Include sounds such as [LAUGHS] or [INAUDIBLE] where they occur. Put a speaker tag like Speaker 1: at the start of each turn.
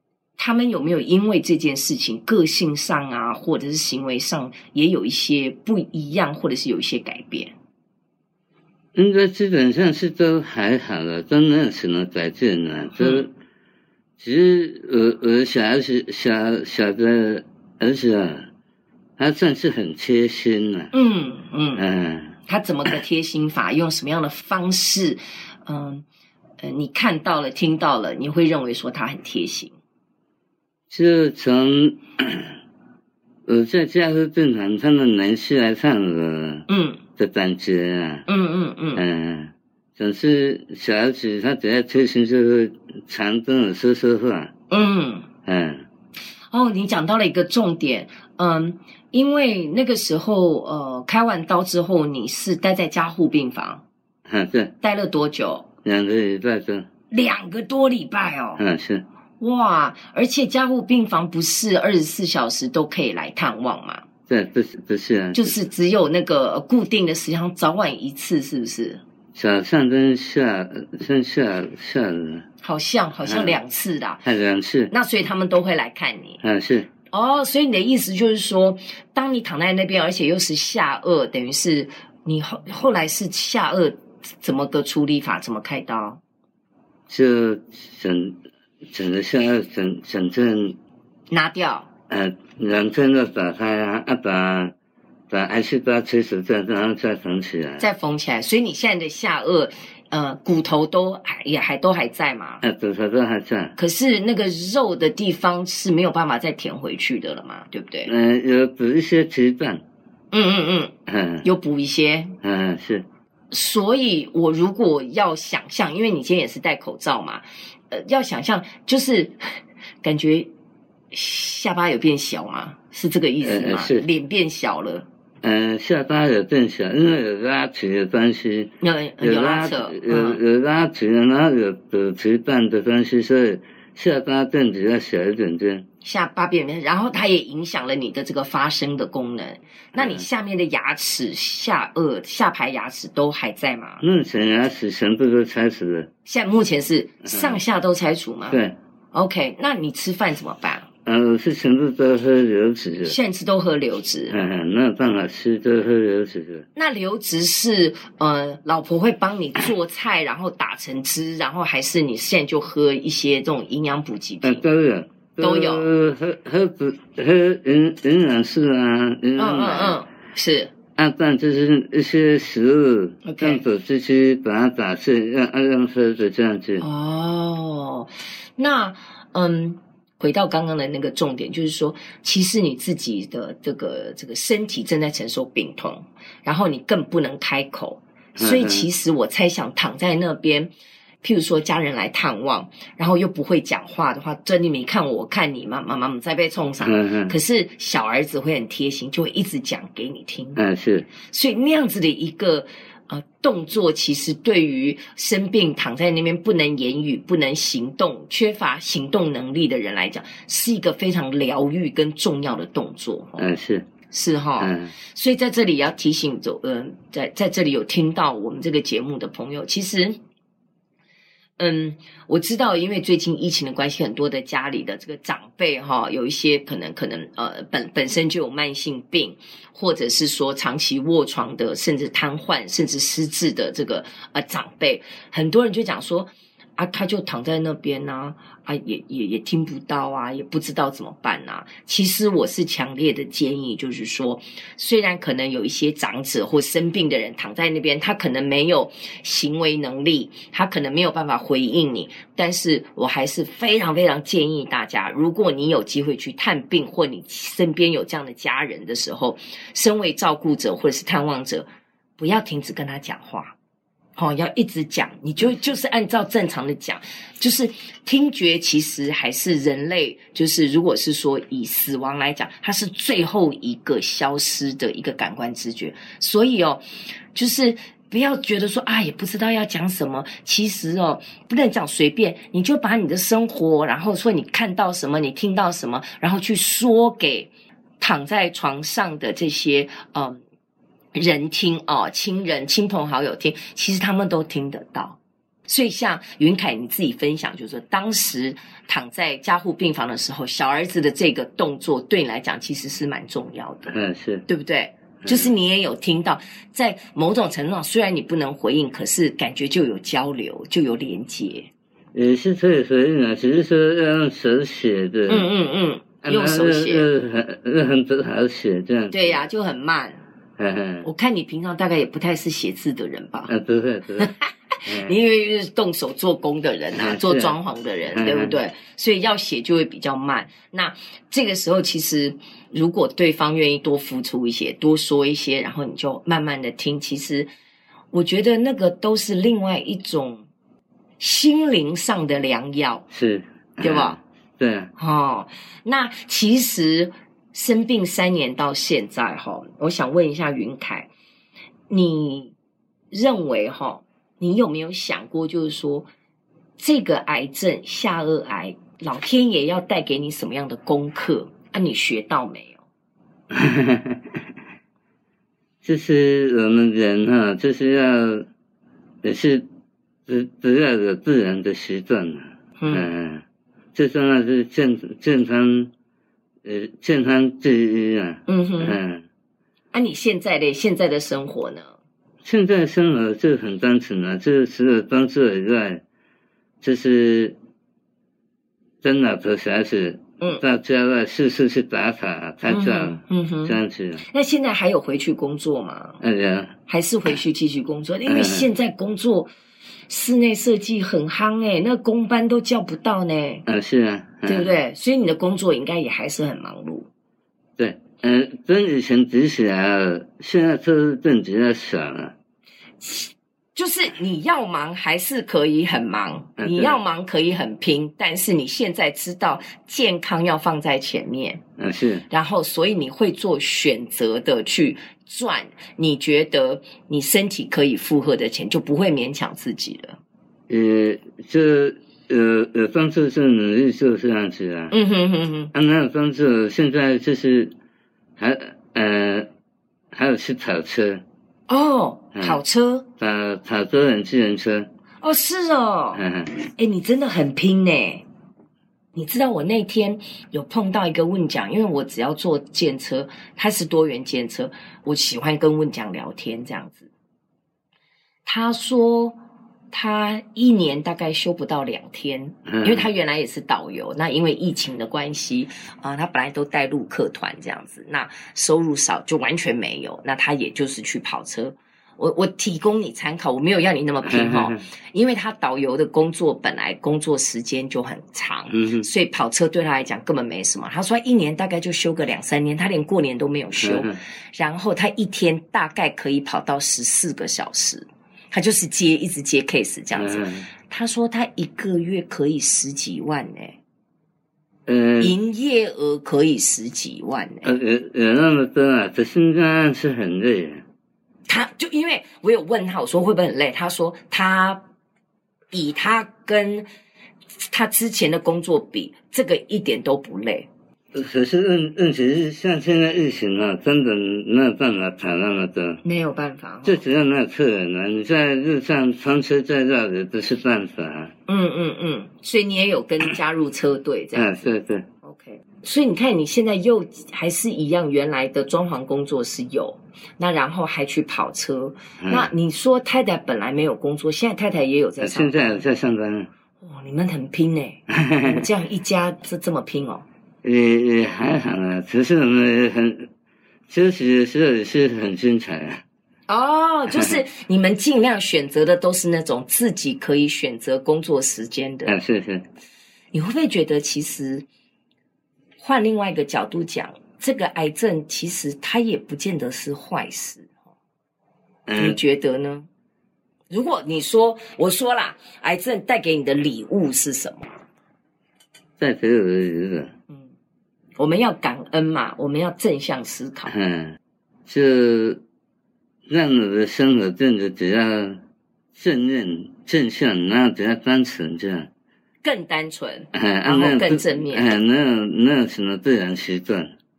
Speaker 1: 他们有没有因为这件事情，个性上啊，或者是行为上，也有一些不一样，或者是有一些改变？
Speaker 2: 应该基本上是都还好了，都没有什么改变了。就
Speaker 1: 嗯
Speaker 2: 其实我我小儿子小小的儿子啊，他算是很贴心啊了、
Speaker 1: 嗯嗯，
Speaker 2: 嗯，
Speaker 1: 他怎么个贴心法？用什么样的方式？嗯呃，你看到了，听到了，你会认为说他很贴心？
Speaker 2: 就从我在加护病房他们联系来看我的感觉啊，
Speaker 1: 嗯嗯嗯。嗯嗯
Speaker 2: 嗯，总是小儿子他只要贴心就会常跟我说说话，
Speaker 1: 嗯，
Speaker 2: 嗯
Speaker 1: 哦，你讲到了一个重点，嗯，因为那个时候，呃，开完刀之后，你是待在加护病房，
Speaker 2: 啊对，
Speaker 1: 待了多久？
Speaker 2: 两个礼拜多，
Speaker 1: 两个多礼拜哦，
Speaker 2: 啊是。
Speaker 1: 哇！而且加护病房不是二十四小时都可以来探望嘛，
Speaker 2: 对，不是不是啊，
Speaker 1: 就是只有那个呃固定的时间，早晚一次，是不是？
Speaker 2: 早上跟下跟下下午，
Speaker 1: 好像好像
Speaker 2: 嗯
Speaker 1: 两次啦，
Speaker 2: 还两次，
Speaker 1: 那所以他们都会来看你。
Speaker 2: 啊是，
Speaker 1: 哦，所以你的意思就是说，当你躺在那边，而且又是下颚，等于是你后后来是下颚怎么个处理法，怎么开刀？
Speaker 2: 就整整个下午整整阵，
Speaker 1: 拿掉？
Speaker 2: 呃，两阵都打开啊，啊把把 H 八吹死掉，然后再缝起来，
Speaker 1: 再缝起来？所以你现在的下颚，呃，骨头都还也还都还在嘛？
Speaker 2: 啊，骨头都还在，
Speaker 1: 可是那个肉的地方是没有办法再填回去的了嘛，对不对？
Speaker 2: 嗯、有补一些皮瓣，
Speaker 1: 嗯嗯嗯，
Speaker 2: 嗯、
Speaker 1: 有补一些。
Speaker 2: 嗯、是，
Speaker 1: 所以我如果要想象，因为你今天也是戴口罩嘛，呃，要想象就是 [LAUGHS] 感觉下巴有变小吗？是这个意思
Speaker 2: 呃
Speaker 1: 吗？
Speaker 2: 呃是
Speaker 1: 脸变小了，
Speaker 2: 嗯、下巴有变小，因为有拉提的关系，
Speaker 1: 有有呃拉扯，
Speaker 2: 有
Speaker 1: 嗯，
Speaker 2: 有拉提的，然后有有提半的关系，所以下巴变比较小一点点。
Speaker 1: 下巴变变，然后它也影响了你的这个发声的功能。那
Speaker 2: 嗯
Speaker 1: 你下面的牙齿、下颚、下排牙齿都还在吗？
Speaker 2: 目前牙齿全部都拆除了，
Speaker 1: 现在目前是
Speaker 2: 嗯
Speaker 1: 上下都拆除吗？
Speaker 2: 对，
Speaker 1: OK，那你吃饭怎么办？
Speaker 2: 嗯、我是全部都喝流质的，
Speaker 1: 现在吃都喝流质，
Speaker 2: 嗯、没有办法吃，都喝流质的。
Speaker 1: 那流质是呃，老婆会帮你做菜，然后打成汁，然后还是你现在就喝一些这种营养补给
Speaker 2: 呃，
Speaker 1: 品？
Speaker 2: 都有，
Speaker 1: 都有
Speaker 2: 喝喝补喝营营养素啊，营
Speaker 1: 嗯嗯
Speaker 2: 养奶
Speaker 1: 嗯，是
Speaker 2: 啊，不然就是一些食物
Speaker 1: OK
Speaker 2: 让走进去把它打碎，让啊让喝的这样子。
Speaker 1: 哦。那嗯，回到刚刚的那个重点，就是说，其实你自己的这个这个身体正在承受病痛，然后你更不能开口，所以
Speaker 2: 嗯嗯
Speaker 1: 其实我猜想躺在那边。譬如说家人来探望，然后又不会讲话的话，真你没看我，我看你嘛，妈妈妈在被冲上，
Speaker 2: 嗯嗯
Speaker 1: 可是小儿子会很贴心，就会一直讲给你听。
Speaker 2: 嗯，是，
Speaker 1: 所以那样子的一个呃动作，其实对于生病躺在那边不能言语、不能行动、缺乏行动能力的人来讲，是一个非常疗愈跟重要的动作。哦
Speaker 2: 嗯是，
Speaker 1: 是哈、
Speaker 2: 嗯
Speaker 1: 所以在这里也要提醒走，嗯、在在这里有听到我们这个节目的朋友，其实，嗯，我知道，因为最近疫情的关系，很多的家里的这个长辈哈、有一些可能可能呃本本身就有慢性病，或者是说长期卧床的，甚至瘫痪，甚至失智的这个呃长辈，很多人就讲说。啊，他就躺在那边呐、啊，也也也听不到啊，也不知道怎么办啊呐、其实我是强烈的建议，就是说，虽然可能有一些长者或生病的人躺在那边，他可能没有行为能力，他可能没有办法回应你，但是我还是非常非常建议大家，如果你有机会去探病，或你身边有这样的家人的时候，身为照顾者或者是探望者，不要停止跟他讲话。哦，要一直讲，你就就是按照正常的讲，就是听觉其实还是人类，就是如果是说以死亡来讲，它是最后一个消失的一个感官知觉，所以哦，就是。不要觉得说啊，也不知道要讲什么。其实哦，不能讲随便，你就把你的生活，然后说你看到什么，你听到什么，然后去说给躺在床上的这些嗯人听哦，亲人、亲朋好友听，其实他们都听得到。所以，像云凯你自己分享，就是说，当时躺在加护病房的时候，小儿子的这个动作对你来讲其实是蛮重要的，
Speaker 2: 嗯是，
Speaker 1: 对不对？就是你也有听到，在某种程度上，虽然你不能回应，可是感觉就有交流，就有连接。
Speaker 2: 也呃是可以回应啊，只是说要用手写的，
Speaker 1: 嗯嗯
Speaker 2: 啊
Speaker 1: 嗯，用手
Speaker 2: 然
Speaker 1: 写，
Speaker 2: 后又又很又很不好写这样。
Speaker 1: 对呀、就很慢。
Speaker 2: 嗯嗯，
Speaker 1: 我看你平常大概也不太是写字的人吧？
Speaker 2: 啊不会
Speaker 1: [LAUGHS]
Speaker 2: 不会，嗯
Speaker 1: 你因为是动手做工的人啊，
Speaker 2: 嗯
Speaker 1: 做
Speaker 2: 是
Speaker 1: 装潢的人，
Speaker 2: 嗯
Speaker 1: 对不对？所以要写就会比较慢。那这个时候，其实如果对方愿意多付出一些，多说一些，然后你就慢慢的听，其实我觉得那个都是另外一种心灵上的良药。
Speaker 2: 是，
Speaker 1: 对吧
Speaker 2: 嗯？对啊， [LAUGHS]
Speaker 1: 哦，那其实生病三年到现在哈、我想问一下云凯，你认为哈、你有没有想过，就是说这个癌症下颚癌，老天爷要带给你什么样的功课？啊，你学到没有？
Speaker 2: 就是我们人哈、就是要也是不不要有自然的习惯了、
Speaker 1: 嗯
Speaker 2: 嗯，最重要是健健康，呃，健康第一啊。
Speaker 1: 嗯哼，
Speaker 2: 嗯，
Speaker 1: 啊，你现在的现在的生活呢？
Speaker 2: 现在生活就很单纯啊了、就是除了工作以外，就是跟老婆小孩子
Speaker 1: 嗯
Speaker 2: 到郊外四处去打卡、拍
Speaker 1: 嗯
Speaker 2: 照，
Speaker 1: 哼嗯
Speaker 2: 这
Speaker 1: 哼，
Speaker 2: 样子。啊
Speaker 1: 那现在还有回去工作吗？
Speaker 2: 哎呀，
Speaker 1: 还是回去继续工作，因为
Speaker 2: 嗯
Speaker 1: 现在工作室内设计很夯哎、那工班都叫不到呢，
Speaker 2: 啊是啊，嗯
Speaker 1: 对不？对？所以你的工作应该也还是很忙碌。
Speaker 2: 对，嗯、啊跟以前比起来啊，现在特殊症比较少了、
Speaker 1: 就是你要忙还是可以很忙，
Speaker 2: 嗯
Speaker 1: 你要忙可以很拼，但是你现在知道健康要放在前面，
Speaker 2: 嗯是，
Speaker 1: 然后所以你会做选择的去赚你觉得你身体可以负荷的钱，就不会勉强自己了。
Speaker 2: 呃这呃呃方式是努力做这样子啊，
Speaker 1: 嗯哼哼哼，
Speaker 2: 按那个方式现在就是还呃还有去跑车，
Speaker 1: 哦，
Speaker 2: 嗯
Speaker 1: 跑车，
Speaker 2: 跑跑多人自行车，
Speaker 1: 哦是哦，
Speaker 2: 嗯嗯
Speaker 1: 哎、你真的很拼呢、你知道我那天有碰到一个问讲，因为我只要坐电车，它是多元电车，我喜欢跟问讲聊天这样子。他说他一年大概休不到两天，
Speaker 2: 嗯，
Speaker 1: 因为他原来也是导游，那因为疫情的关系啊、呃他本来都带陆客团这样子，那收入少就完全没有，那他也就是去跑车。我我提供你参考，我没有要你那么
Speaker 2: 嗯
Speaker 1: 拼哦，因为他导游的工作本来工作时间就很长，
Speaker 2: 嗯哼
Speaker 1: 所以跑车对他来讲根本没什么。他说他一年大概就休个两三天，他连过年都没有休，
Speaker 2: 嗯
Speaker 1: 然后他一天大概可以跑到十四个小时，他就是接一直接 case 这样子。
Speaker 2: 嗯
Speaker 1: 他说他一个月可以十几万呢、
Speaker 2: 呃
Speaker 1: 营业额可以十几万呢、
Speaker 2: 呃呃呃那么多啊，这新疆是很累啊的，
Speaker 1: 他就因为我有问他，我说会不会很累？他说他以他跟他之前的工作比，这个一点都不累。
Speaker 2: 呃可是问问题是像现在疫情啊，真的没有办法跑那么多。
Speaker 1: 没有办法、哦
Speaker 2: 就只要那客人啊，你在路上风吹再绕也不是办法啊。
Speaker 1: 嗯嗯嗯，所以你也有跟加入车队这样
Speaker 2: 嗯，
Speaker 1: 子、
Speaker 2: 对对，
Speaker 1: o k 所以你看，你现在又还是一样，原来的装潢工作是有，那然后还去跑车。
Speaker 2: 嗯
Speaker 1: 那你说太太本来没有工作，现在太太也有在上
Speaker 2: 啊现
Speaker 1: 班。
Speaker 2: 在有在上班了，啊
Speaker 1: 哇，你们很拼呢、 [LAUGHS] 你们这样一家这这么拼哦。
Speaker 2: 也也还好啊。只是我们也很休息的时候也是很精彩啊。
Speaker 1: 哦，
Speaker 2: [LAUGHS]
Speaker 1: 就是你们尽量选择的都是那种自己可以选择工作时间的。
Speaker 2: 啊，是是，
Speaker 1: 你会不会觉得，其实换另外一个角度讲，这个癌症其实它也不见得是坏事？你
Speaker 2: 嗯，
Speaker 1: 觉得呢？如果你说我说啦，癌症带给你的礼物是什么？
Speaker 2: 在陪我的日子，
Speaker 1: 嗯，我们要感恩嘛，我们要正向思考。
Speaker 2: 嗯，就让我的生活变得比较正面、正向，然后比较单纯这样。
Speaker 1: 更单纯，
Speaker 2: 嗯，
Speaker 1: 后
Speaker 2: 然
Speaker 1: 更正面
Speaker 2: 嗯，没有没有什么不良习惯。